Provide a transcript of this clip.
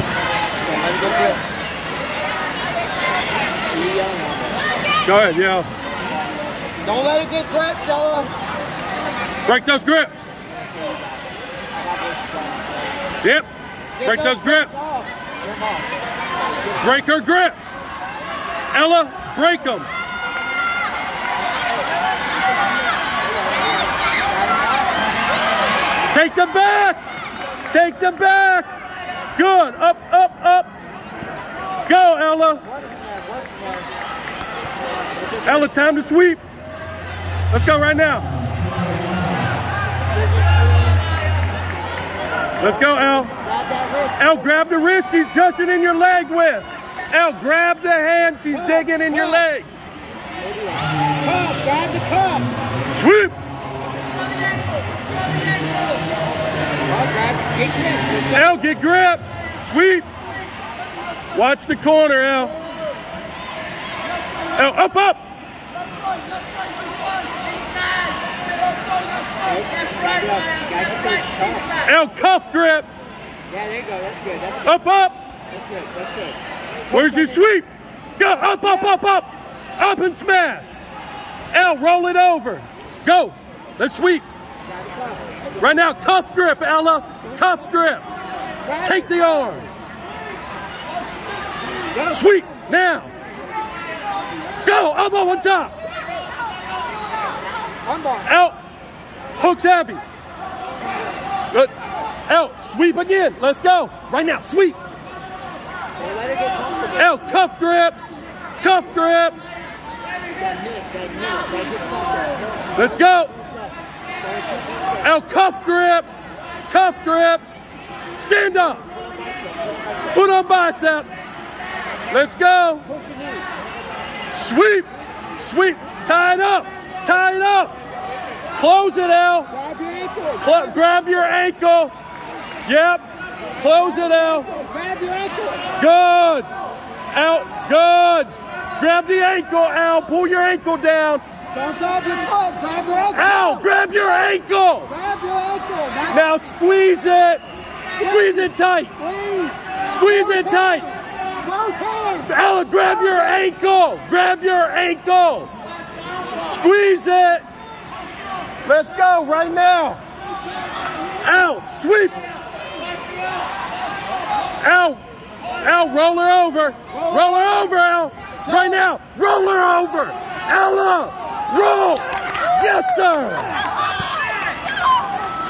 Go ahead, yeah. Don't let it get gripped, y'all. Break those grips. Yep. Break those, grips. grips break her grips. Ella, break them. Take them back. Take them back. Good. Up, up, up. Go, Ella. Ella, time to sweep. Let's go right now. Let's go, El. Grab. El, grab the wrist she's touching in your leg with. El, grab the hand she's digging in your leg. Cuff. Grab the cuff. Sweep. Well, grab. Get gripped. Let's go. El, get grips. Sweep. Watch the corner, El. El, up, up. You gotta get those cuffs. El, cuff grips. Yeah, there you go. That's good. That's good. Up, up. That's good. That's good. Where's your sweep? Go, up, up, up, up. Up and smash. El, roll it over. Go. Let's sweep. Grab the cuff. Right now, cuff grip, Ella. Cuff grip. Take the arm. Sweep now. Go Elbow on top. Out. Hooks heavy. Good. Out. Sweep again. Let's go. Right now. Sweep. Out. Cuff grips. Cuff grips. Let's go. Out. Cuff grips. Cuff grips. Stand up. Foot on bicep. Let's go. Push the knee. Sweep. Sweep. Tie it up. Tie it up. Close it, Al. Grab your ankle. Cl- grab your ankle. Yep. Close it out. Grab your ankle. Good. Out. Good. Grab the ankle, Al. Pull your ankle down. Don't grab your foot. Grab your ankle. Al, grab your ankle. Grab your ankle. Now Now squeeze it. Squeeze it tight. squeeze. Squeeze it tight. Both hands. Al, grab your ankle. Grab your ankle. Squeeze it. Let's go right now. Out. Sweep. Out. Al, roll her over. Roll her over, Al. Right now. Roll her over. Ella. Uh, roll. Yes, sir.